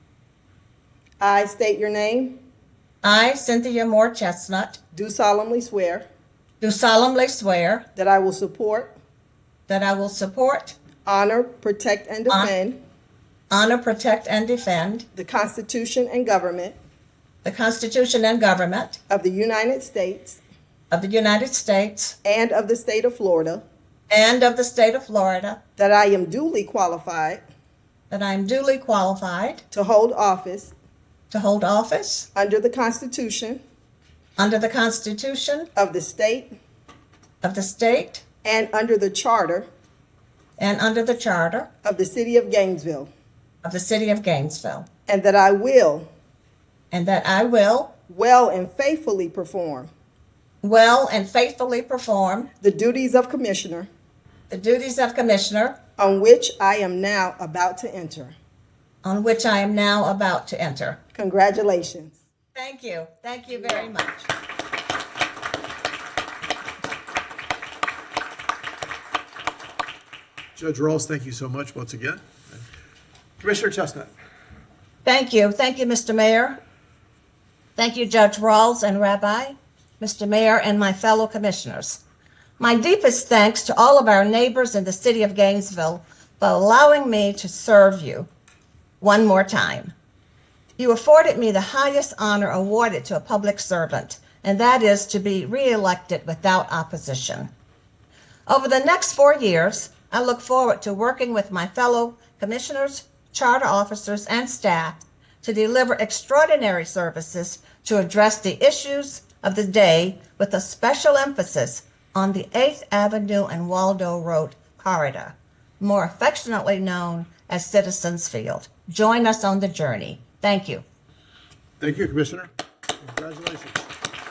I state your name, I, Cynthia Moore Chestnut, do solemnly swear do solemnly swear that I will support, that I will support, honor, protect, and Hon- defend honor, protect, and defend the Constitution and government the Constitution and government of the United States of the United States and of the state of Florida, and of the state of Florida, that I am duly qualified that I am duly qualified to hold office to hold office under the Constitution under the Constitution of the state of the state and under the charter and under the charter of the city of Gainesville, of the city of Gainesville, and that I will and that I will well and faithfully perform well and faithfully perform the duties of commissioner the duties of commissioner on which I am now about to enter. on which I am now about to enter. Congratulations. Thank you. Thank you very much. Judge Rawls, thank you so much once again. Commissioner Chestnut. Thank you. Thank you, Mr. Mayor. Thank you, Judge Rawls and Rabbi, Mr. Mayor, and my fellow commissioners. My deepest thanks to all of our neighbors in the city of Gainesville for allowing me to serve you one more time. You afforded me the highest honor awarded to a public servant, and that is to be reelected without opposition. Over the next four years, I look forward to working with my fellow commissioners, charter officers, and staff to deliver extraordinary services to address the issues of the day with a special emphasis on the 8th Avenue and Waldo Road corridor, more affectionately known as Citizens Field. Join us on the journey. Thank you. Thank you, Commissioner. Congratulations.